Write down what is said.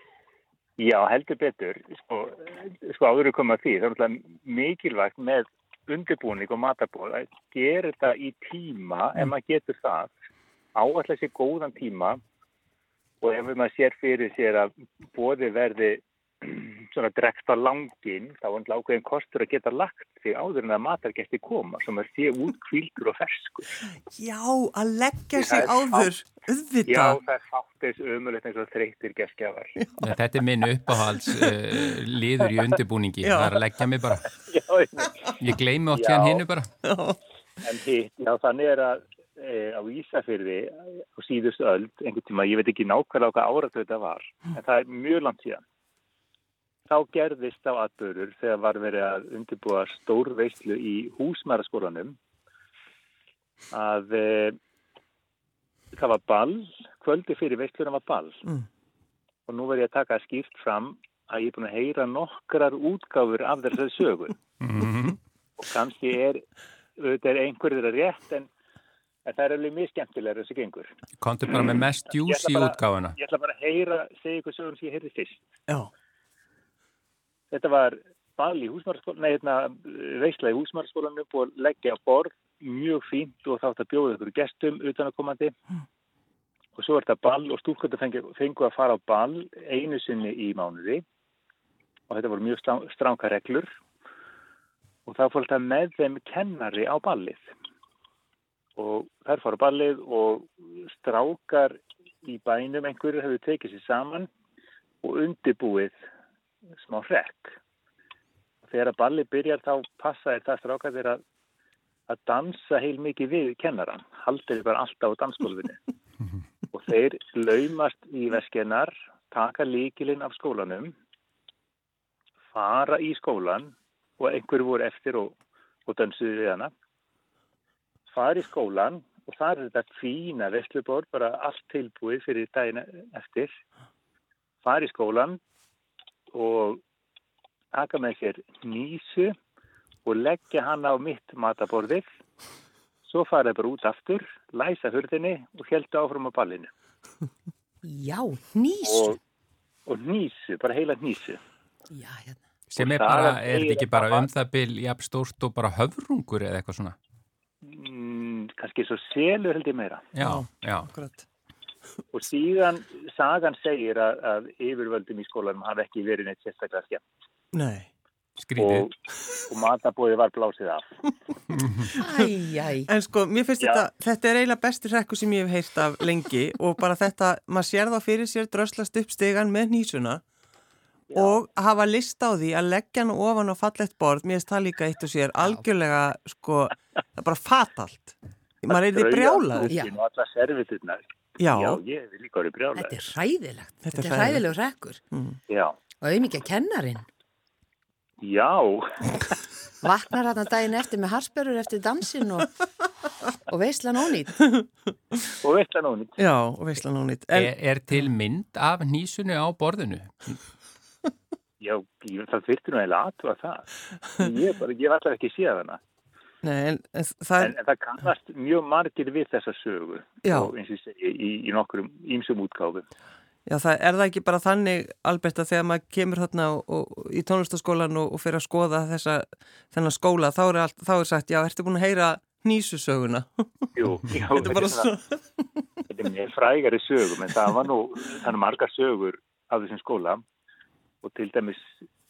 Já, heldur betur. Sko, sko áður að koma að því, það er náttúrulega mikilvægt með undirbúning og matabóð að gera þetta í tíma, ef maður getur það, áallega sér góðan tíma og ef maður sér fyrir sér að bóði verði svona drekst á langin, þá er náttúrulega ákveðin kostur að geta lagt sig áður en að matargesti koma, sem er því útkvíldur og ferskur. Já, að leggja Já, sig það er áður, Já, auðvitað. það er sáttist ömulegt eins og þreytir geskjafar. Nei, þetta er minn uppáhalds uh, liður í undirbúningi, Já. það er að leggja mig bara Já, einmitt. ég gleymi oft Já. hérna hinnu bara Já, en hitt, já, þannig er að e, á Ísafyrði á síðust öld, einhvern tíma, ég veit ekki nákvæmlega hvað árat þetta var, en það er mjög langt síðan. Þá gerðist á atbörur þegar var verið að undirbúa stór veislu í húsmæraskólanum að e, það var ball, kvöldi fyrir veislunum var ball. Mm. Og nú verð ég að taka skýrt fram að ég er búin að heyra nokkrar útgáfur af þessari sögu Mhm. og kannski er, auðvitað er einhverjir að rétt en, en það er alveg mjög skemmtilega þessu gengur. Komdu bara með mest Ég jús í ætla bara- útgáfuna Ég ætla bara að heyra, segja ykkur sögum sem ég heyrði fyrst. já, Þetta var ball í húsmarskólanum, nei, hérna, veisla í húsmarskólanum búið að leggja á borð, mjög fínt og þátt að bjóða ykkur gestum utanakomandi. Og svo er þetta ball og stúlkvöldu fengu, fengu að fara á ball einu sinni í mánuði og þetta voru mjög strá- stránga reglur og þá fór þetta með þeim kennari á ballið og þær fór á ballið og strákar í bænum einhverjur hefur tekið sér saman og undibúið smá hrekk. Þegar að ballið byrjar þá passaði það strákar þeirra að dansa heil mikið við kennaran. Haldið þeir bara alltaf á dansgólfinu. og þeir laumast í veskenar, taka líkilinn af skólanum, fara í skólan og einhverju voru eftir og, og dansuði við hana. Fara í skólan og það er þetta fína vesluborð, bara allt tilbúið fyrir daginn eftir. Fara í skólan og taka með sér nýsu og leggja hana á mitt mataborðið. Svo fara þeir bara út aftur, læsa hurðinni og heldu áfram á ballinu. Já, nýsu. og, og nýsu, bara heila nýsu. Já, hérna. Sem Og er bara, það er þetta ekki er- bara um það bil jafn stórt og bara höfrungur eða eitthvað svona? Mm, kannski svo selur held ég meira. Já, já, akkurat. Og síðan sagan segir að, að yfirvöldum í skólanum hafi ekki verið neitt sérstaklega skemmt. Nei. skrítið. Og, og matabóði var blásið af. Æj, æj. En sko, mér finnst Já. þetta, þetta er eiginlega besti rekku sem ég hef heyrt af lengi og bara þetta, maður sér þá fyrir sér dröslast upp stegan með nýsuna og hafa list á því að leggja hann ofan á fallegt borð, mér finnst það líka eitt og sér algjörlega, sko, það er bara fatalt. Maður er því brjálaður. Já. Já. Og alla serviturnar. Já, Já, ég hef líka Þetta orðið brjálaður. er hræðilegt. Þetta Þetta er er hræðilegur rekkur. Já. Og auðvitað kennarin. Já. Vaknar hann daginn eftir með harsperur eftir dansin og, og veislan ónýtt. Og veist það núni. já, og veistlan hún nýtt. Er, er til mynd af nýsunu á borðinu? Já, ég, það þurfti nú eiginlega aðtúa það. Ég, bara, ég var alltaf ekki séð hana. Nei, en, en það En, er, en það kannast mjög margir við þessa sögu. Já. Og eins og ég segi, í, í nokkrum ímsum útgáfum. já, það er það ekki bara þannig, Albert, að þegar maður kemur þarna og, og, í tónlistaskólan og, og fyrir að skoða þessa, þennan skóla, þá er, allt, þá er sagt, já, ertu búin að heyra nýsusöguna? Jú, já, þetta Þetta er bara svona- svo... þetta er mjög frægari sögum en það var nú, þannig margar sögur af þessum skóla og til dæmis